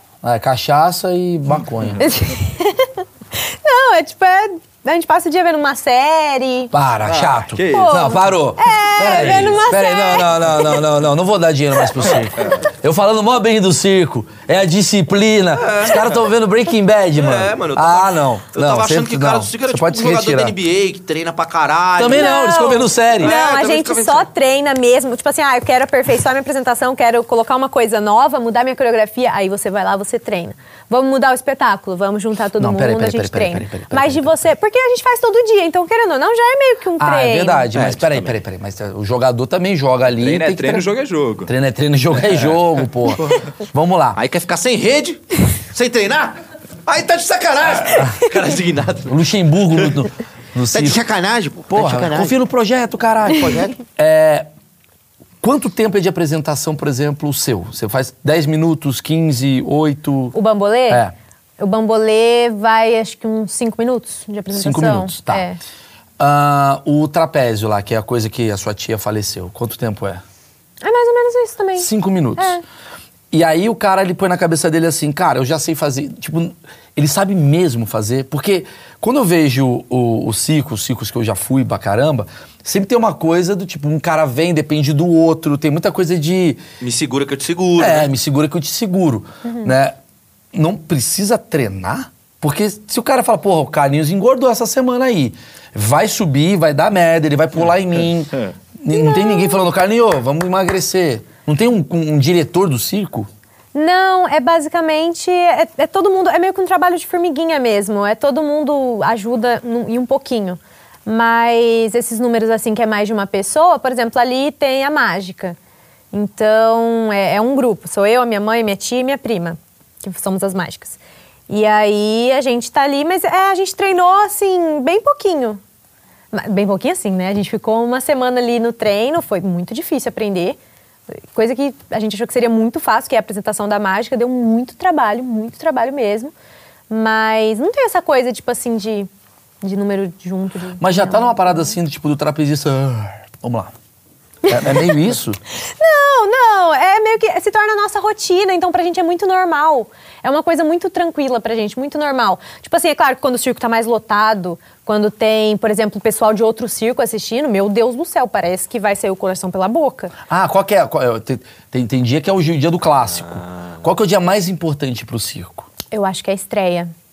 É, cachaça e maconha. Não, é tipo, é- a gente passa o dia vendo uma série. Para, chato. Ah, que isso. Não, parou. É, vendo uma série. não, não, não, não, não, não vou dar dinheiro mais pro É. circo. Eu falando mó bem do circo, é a disciplina. Os caras estão vendo Breaking Bad, mano. É, mano. eu ah, tava- não. Eu não, tava achando sempre que o cara não. do Circo era Você tipo um pode se jogador retirar. da NBA que treina pra caralho. Também não, eles ficam vendo série. Não, É, a também gente fica só pensando. treina mesmo. Tipo assim, ah, eu quero aperfeiçoar minha apresentação, quero colocar uma coisa nova, mudar minha coreografia. Aí você vai lá, você treina. Vamos mudar o espetáculo, vamos juntar todo Não, mundo, peraí, a peraí, gente peraí, peraí, treina. peraí, peraí, peraí, Mas de você. Porque a gente faz todo dia, então querendo ou não, já é meio que um Ah, treino. é verdade, mas É, peraí, peraí, peraí. Mas o jogador também joga ali. Treino é tem que treino, tre- jogo é jogo. Treino é treino, jogo é jogo, pô. Vamos lá. Aí quer ficar sem rede, sem treinar? Aí tá de sacanagem. cara indignado. O Luxemburgo no, no, no Tá circo. de sacanagem, pô. tá de Porra, sacanagem. confia no projeto, caralho. Projeto. É, quanto tempo é de apresentação, por exemplo, o seu? Você faz 10 minutos, 15, 8... O bambolê? É. O bambolê vai, acho que uns 5 minutos de apresentação. 5 minutos, tá. É. Ah, o trapézio lá, que é a coisa que a sua tia faleceu. Quanto tempo é? É mais ou menos isso também. Cinco minutos. É. E aí o cara, ele põe na cabeça dele assim, cara, eu já sei fazer. Tipo, ele sabe mesmo fazer. Porque quando eu vejo o, o circo, os circos que eu já fui pra caramba, sempre tem uma coisa do tipo, um cara vem, depende do outro. Tem muita coisa de... Me segura que eu te seguro. É, né? me segura que eu te seguro. Né? Não precisa treinar? Porque se o cara fala, porra, o Carlinhos engordou essa semana aí, vai subir, vai dar merda, ele vai É, pular em mim. N- Não, tem ninguém falando, Carlinhos, vamos emagrecer. Não tem um, um- um diretor do circo? Não, é basicamente. É, é todo mundo. É meio que um trabalho de formiguinha mesmo. É todo mundo ajuda num- e um pouquinho. Mas esses números, assim, que é mais de uma pessoa, por exemplo, ali tem a mágica. Então, é, é um grupo. Sou eu, a minha mãe, minha tia e minha prima, que somos as mágicas. E aí a gente tá ali, mas é, a gente treinou, assim, bem pouquinho. Ma- Bem pouquinho assim, né? A gente ficou uma semana ali no treino, foi muito difícil aprender. Coisa que a gente achou que seria muito fácil, que é a apresentação da mágica, deu muito trabalho, muito trabalho mesmo. Mas não tem essa coisa, tipo assim, de, de número junto. de- Mas já tá não. numa parada assim, do tipo, do trapezista. "Ah, Vamos lá. É, é meio isso? Não, não. É meio que se torna a nossa rotina, então pra gente é muito normal. É uma coisa muito tranquila pra gente, muito normal. Tipo assim, é claro que quando o circo tá mais lotado, quando tem, por exemplo, pessoal de outro circo assistindo, meu Deus do céu, parece que vai sair o coração pela boca. Ah, qual que é? qual é? Tem, tem- tem dia que é o dia do clássico. Ah. Qual que é o dia mais importante pro circo? Eu acho que é a estreia.